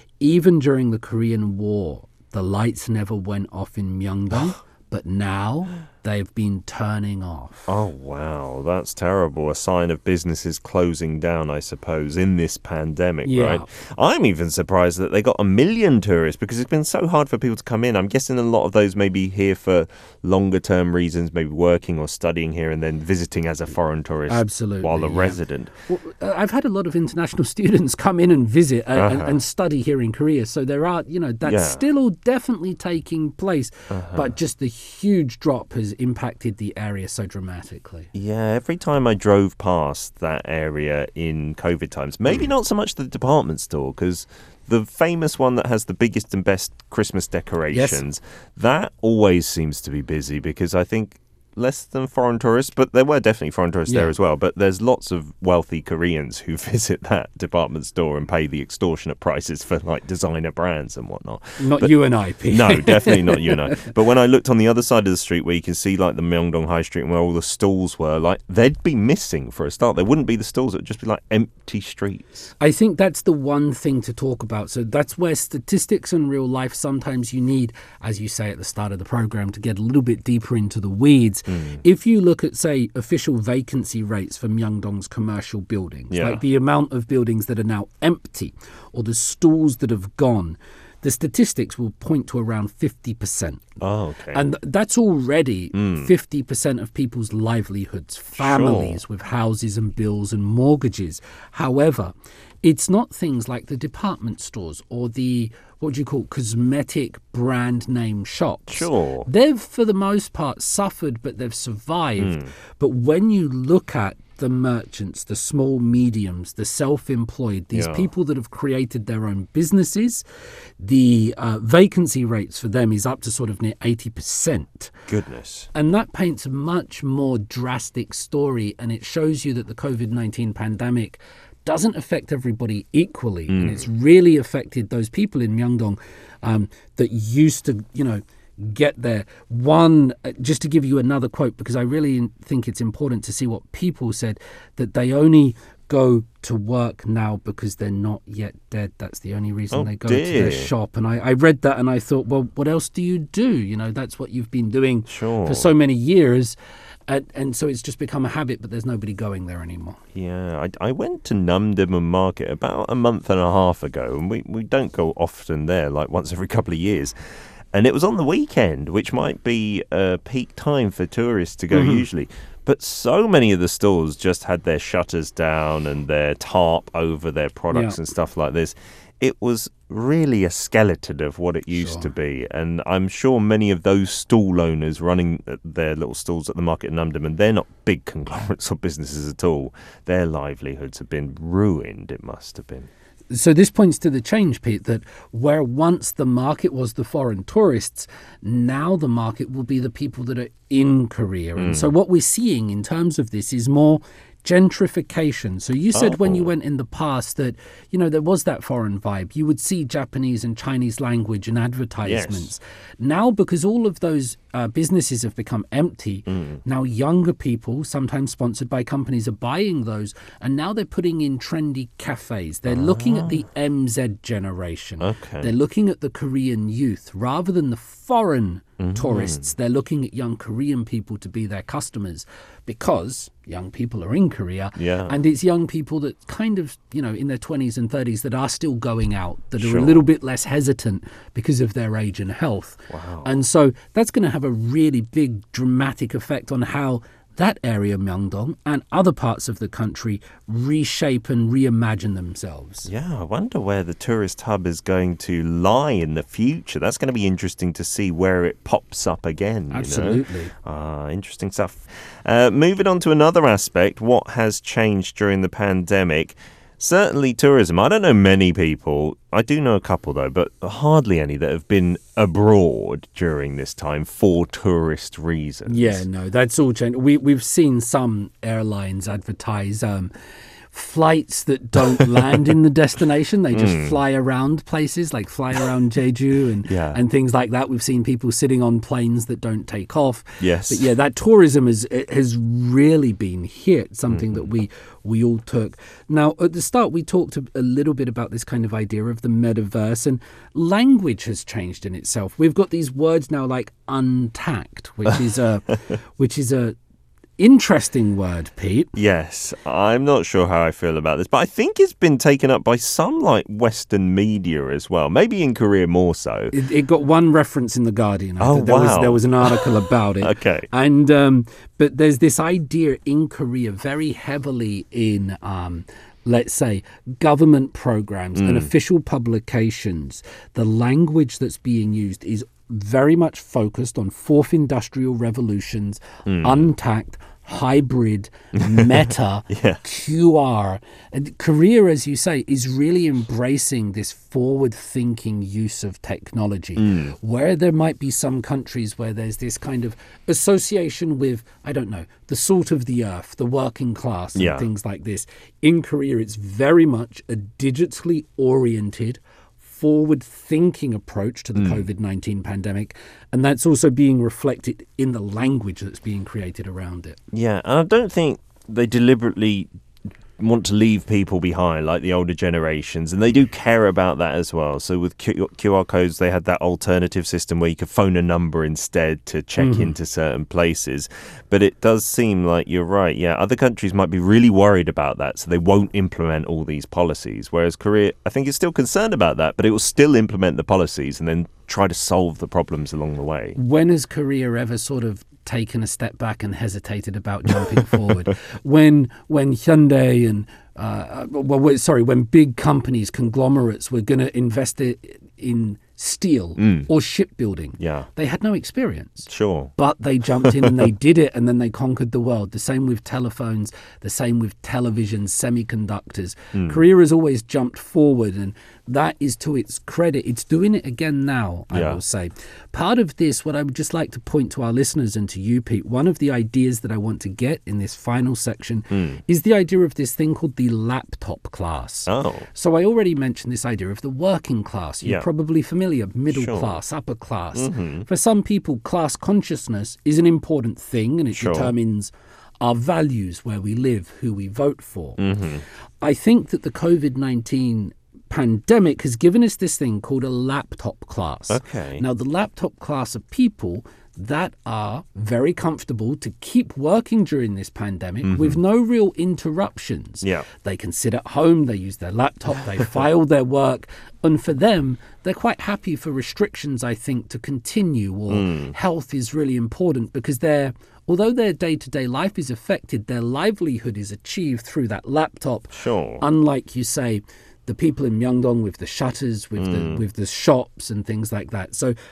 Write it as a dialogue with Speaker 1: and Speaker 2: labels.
Speaker 1: even during the Korean War, the lights never went off in Myeongdong, but now they've been turning off.
Speaker 2: Oh, wow. That's terrible. A sign of businesses closing down, I suppose, in this pandemic,
Speaker 1: Yeah.
Speaker 2: right? I'm even surprised that they got a million tourists because it's been so hard for people to come in. I'm guessing a lot of those may be here for longer term reasons, maybe working or studying here and then visiting as a foreign tourist
Speaker 1: Absolutely,
Speaker 2: while a
Speaker 1: yeah.
Speaker 2: resident.
Speaker 1: Well, uh, I've had a lot of international students come in and visit uh, and, and study here in Korea. So there are, you know, that's
Speaker 2: Uh-huh. Yeah. Uh-huh.
Speaker 1: still definitely taking place. But just the huge drop has impacted the area so dramatically.
Speaker 2: Yeah, every time I drove past that area in COVID times, maybe mm. not so much the department store, because the famous one that has the biggest and best Christmas decorations, that always seems to be busy because I think less than foreign tourists, but there were definitely foreign tourists there as well. But there's lots of wealthy Koreans who visit that department store and pay the extortionate prices for like designer brands and whatnot.
Speaker 1: Not
Speaker 2: But-
Speaker 1: you and I, Pete.
Speaker 2: no, definitely not you and I. But when I looked on the other side of the street where you can see like the Myeongdong High Street and where all the stalls were, like they'd be missing for a start. There wouldn't be the stalls, it would just be like empty streets.
Speaker 1: I think that's the one thing to talk about. So that's where statistics and real life sometimes you need, as you say at the start of the program, to get a little bit deeper into the weeds. If you look at, say, official vacancy rates for Myeongdong's commercial buildings,
Speaker 2: Yeah.
Speaker 1: like the amount of buildings that are now empty or the stalls that have gone, the statistics will point to around 50%.
Speaker 2: Oh, okay.
Speaker 1: And that's already
Speaker 2: Hmm.
Speaker 1: 50% of people's livelihoods, families with houses and bills and mortgages. However, it's not things like the department stores or the, what do you call, cosmetic brand name shops.
Speaker 2: Sure.
Speaker 1: They've, for the most part, suffered, but they've survived.
Speaker 2: Hmm.
Speaker 1: But when you look at the merchants, the small mediums, the self employed, these
Speaker 2: Yeah.
Speaker 1: people that have created their own businesses, the uh, vacancy rates for them is up to sort of near 80%.
Speaker 2: Goodness.
Speaker 1: And that paints a much more drastic story, and it shows you that the COVID 19 pandemic doesn't affect everybody equally. And it's really affected those people in Myeongdong um, that used to, you know, get there. One, uh, just to give you another quote, because I really think it's important to see what people said, that they only go to work now because they're not yet dead. That's the only reason
Speaker 2: Oh,
Speaker 1: they go to their shop. And I, I read that and I thought, well, what else do you do? You know, that's what you've been doing
Speaker 2: Sure.
Speaker 1: for so many years. And, and so it's just become a habit, but there's nobody going there anymore.
Speaker 2: Yeah, I, I went to Namdaemun Market about a month and a half ago, and we, we don't go often there, like once every couple of years. And it was on the weekend, which might be a peak time for tourists to go
Speaker 1: Mm-hmm.
Speaker 2: usually. But so many of the stores just had their shutters down and their tarp over their products
Speaker 1: Yeah.
Speaker 2: and stuff like this. It was really a skeleton of what it used to be. And I'm sure many of those stall owners running their little stalls at the market in Namdaemun, and they're not big conglomerates or businesses at all, their livelihoods have been ruined, it must have been.
Speaker 1: So this points to the change, Pete, that where once the market was the foreign tourists, now the market will be the people that are in Korea. And so hmm. what we're seeing in terms of this is more gentrification. So you said when you oh. went in the past that, you know, there was that foreign vibe. You would see Japanese and Chinese language and advertisements. Yes. Now, because all of those uh, businesses have become empty, mm. now younger people, sometimes sponsored by companies, are buying those, and now they're putting in trendy cafes. They're looking at the ah. MZ generation.
Speaker 2: Okay.
Speaker 1: They're looking at the Korean youth rather than the foreign mm-hmm. tourists. They're looking at young Korean people to be their customers because young people are in Korea.
Speaker 2: Yeah.
Speaker 1: And it's young people that kind of, you know, in their 20s and 30s that are still going out, that are a little bit less hesitant because of their age and health.
Speaker 2: Wow.
Speaker 1: And so that's going to have a really big dramatic effect on how that area, Myeongdong, and other parts of the country reshape and reimagine themselves.
Speaker 2: Yeah, I wonder where the tourist hub is going to lie in the future. That's going to be interesting to see where it pops up again. you know?
Speaker 1: Absolutely.
Speaker 2: Ah, interesting stuff. Uh, moving on to another aspect, what has changed during the pandemic? Certainly tourism. I don't know many people. I do know a couple though, but hardly any that have been abroad during this time for tourist reasons.
Speaker 1: Yeah, no, that's all changed. We we've seen some airlines advertise um, flights that don't land in the destination. They just hmm. fly around places, like fly around Jeju and
Speaker 2: Yeah.
Speaker 1: and things like that. We've seen people sitting on planes that don't take off.
Speaker 2: Yes.
Speaker 1: but yeah, that tourism has has really been hit. Something that hmm. we we all took. Now, at the start, we talked a, a little bit about this kind of idea of the metaverse, and language has changed in itself. We've got these words now like untact, which is a which is a interesting word, Pete.
Speaker 2: Yes, I'm not sure how I feel about this, but I think it's been taken up by some like Western media as well. Maybe in Korea more so.
Speaker 1: It, it got one reference in the Guardian.
Speaker 2: Oh,
Speaker 1: there was
Speaker 2: wow.
Speaker 1: there was an article about it.
Speaker 2: Okay.
Speaker 1: and um, but there's this idea in Korea very heavily in. Um, Let's say government programs
Speaker 2: Mm.
Speaker 1: and official publications, the language that's being used is very much focused on fourth industrial revolutions,
Speaker 2: Mm.
Speaker 1: untact, hybrid, meta,
Speaker 2: Yeah.
Speaker 1: QR. And Korea, as you say, is really embracing this forward thinking use of technology.
Speaker 2: Mm.
Speaker 1: Where there might be some countries where there's this kind of association with, I don't know, the salt of the earth, the working class, and
Speaker 2: Yeah.
Speaker 1: things like this. In Korea, it's very much a digitally oriented, forward thinking approach to the
Speaker 2: Mm.
Speaker 1: COVID 19 pandemic. And that's also being reflected in the language that's being created around it.
Speaker 2: Yeah, and I don't think they deliberately want to leave people behind like the older generations and they do care about that as well. So with Q- qr codes they had that alternative system where you could phone a number instead to check mm-hmm. into certain places. But it does seem like you're right. Yeah other countries might be really worried about that so they won't implement all these policies whereas korea i think is still concerned about that but it will still implement the policies and then try to solve the problems along the way.
Speaker 1: When has Korea ever sort of taken a step back and hesitated about jumping forward? When when Hyundai and uh, uh well, sorry, when big companies, conglomerates were going to invest in steel mm. or shipbuilding,
Speaker 2: yeah
Speaker 1: they had no experience.
Speaker 2: sure
Speaker 1: But they jumped in and they did it, and then they conquered the world. The same with telephones, the same with television, semiconductors. Mm. Korea has always jumped forward, and that is to its credit. It's doing it again now, I
Speaker 2: Yeah.
Speaker 1: will say. Part of this, what I would just like to point to our listeners and to you, Pete, one of the ideas that I want to get in this final section is the idea of this thing called the laptop class.
Speaker 2: oh
Speaker 1: So I already mentioned this idea of the working class. You're
Speaker 2: Yeah.
Speaker 1: probably familiar, middle
Speaker 2: Sure. Mm-hmm.
Speaker 1: class, upper class. For some people, class consciousness is an important thing and it
Speaker 2: Sure.
Speaker 1: determines our values, where we live, who we vote for.
Speaker 2: Mm-hmm.
Speaker 1: I think that the COVID 19 pandemic has given us this thing called a laptop class.
Speaker 2: Okay.
Speaker 1: Now, the laptop class of people that are very comfortable to keep working during this pandemic with no real interruptions.
Speaker 2: Mm-hmm. Yeah.
Speaker 1: They can sit at home, they use their laptop, they file their work, and for them, they're quite happy for restrictions, I think, to continue or
Speaker 2: Mm.
Speaker 1: health is really important because they're although their day-to-day life is affected, their livelihood is achieved through that laptop.
Speaker 2: Sure.
Speaker 1: Unlike you say the people in Myeongdong with the shutters, with
Speaker 2: Mm.
Speaker 1: the with the shops and things like that. So